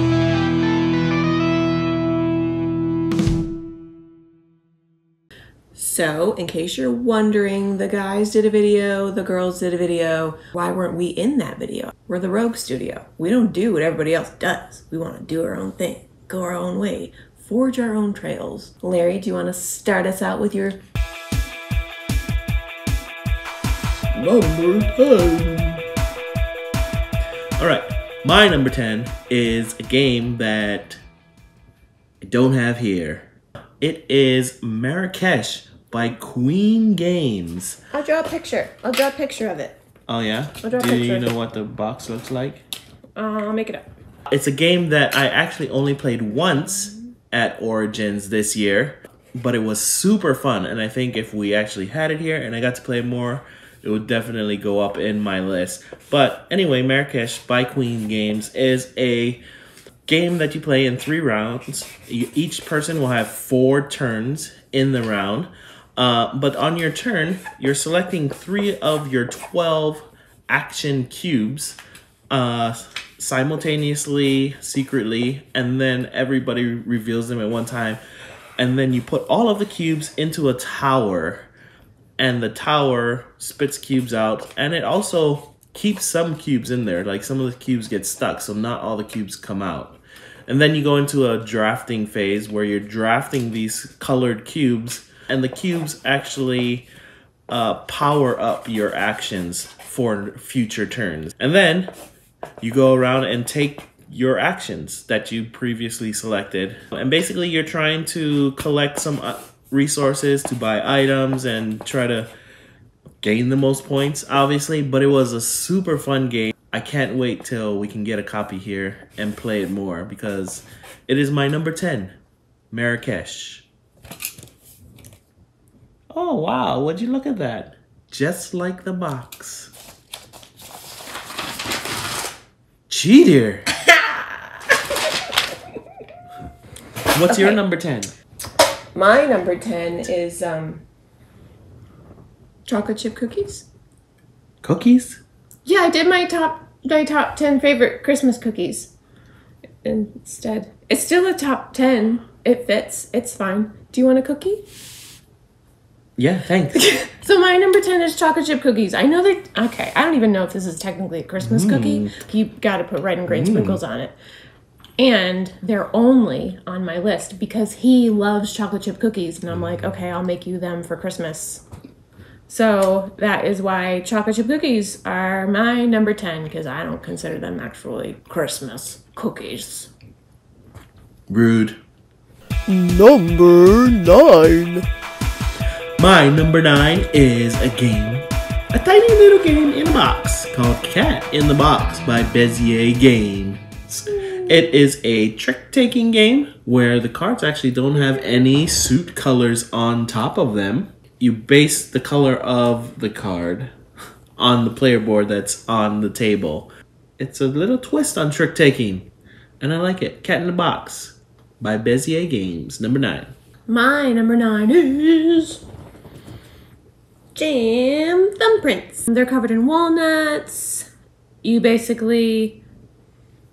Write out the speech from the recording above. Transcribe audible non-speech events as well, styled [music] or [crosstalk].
So, in case you're wondering, the guys did a video, the girls did a video. Why weren't we in that video? We're the Rogue Studio. We don't do what everybody else does. We want to do our own thing, go our own way, forge our own trails. Larry, do you want to start us out with your Number 10. All right, my number 10 is a game that I don't have here. It is Marrakesh by Queen Games. I'll draw a picture. I'll draw a picture of it. Oh, yeah? I'll draw a Do you know what the box looks like? Uh, I'll make it up. It's a game that I actually only played once at Origins this year, but it was super fun. And I think if we actually had it here and I got to play more, it would definitely go up in my list. But anyway, Marrakesh by Queen Games is a game that you play in three rounds. You, each person will have four turns in the round. Uh, but on your turn, you're selecting three of your 12 action cubes uh, simultaneously, secretly, and then everybody reveals them at one time. And then you put all of the cubes into a tower, and the tower spits cubes out, and it also keeps some cubes in there. Like some of the cubes get stuck, so not all the cubes come out. And then you go into a drafting phase where you're drafting these colored cubes, and the cubes actually uh, power up your actions for future turns. And then you go around and take your actions that you previously selected. And basically, you're trying to collect some uh, resources to buy items and try to gain the most points, obviously. But it was a super fun game. I can't wait till we can get a copy here and play it more because it is my number 10, Marrakesh. Oh, wow. Would you look at that? Just like the box. Cheater. [laughs] What's your number 10? My number 10 is um, chocolate chip cookies. Cookies? Yeah, I did my top my top 10 favorite Christmas cookies instead. It's still a top 10. It fits. It's fine. Do you want a cookie? Yeah, thanks. [laughs] So my number 10 is chocolate chip cookies. I know they're okay. I don't even know if this is technically a Christmas mm. cookie. You got to put red and green mm. sprinkles on it. And they're only on my list because he loves chocolate chip cookies and I'm like, "Okay, I'll make you them for Christmas." So that is why chocolate chip cookies are my number 10 because I don't consider them actually Christmas cookies. Rude. Number nine. My number nine is a game, a tiny little game in a box called Cat in the Box by Bezier Games. It is a trick taking game where the cards actually don't have any suit colors on top of them. You base the color of the card on the player board that's on the table. It's a little twist on trick taking, and I like it. Cat in the Box by Bezier Games, number nine. My number nine is jam thumbprints. They're covered in walnuts. You basically,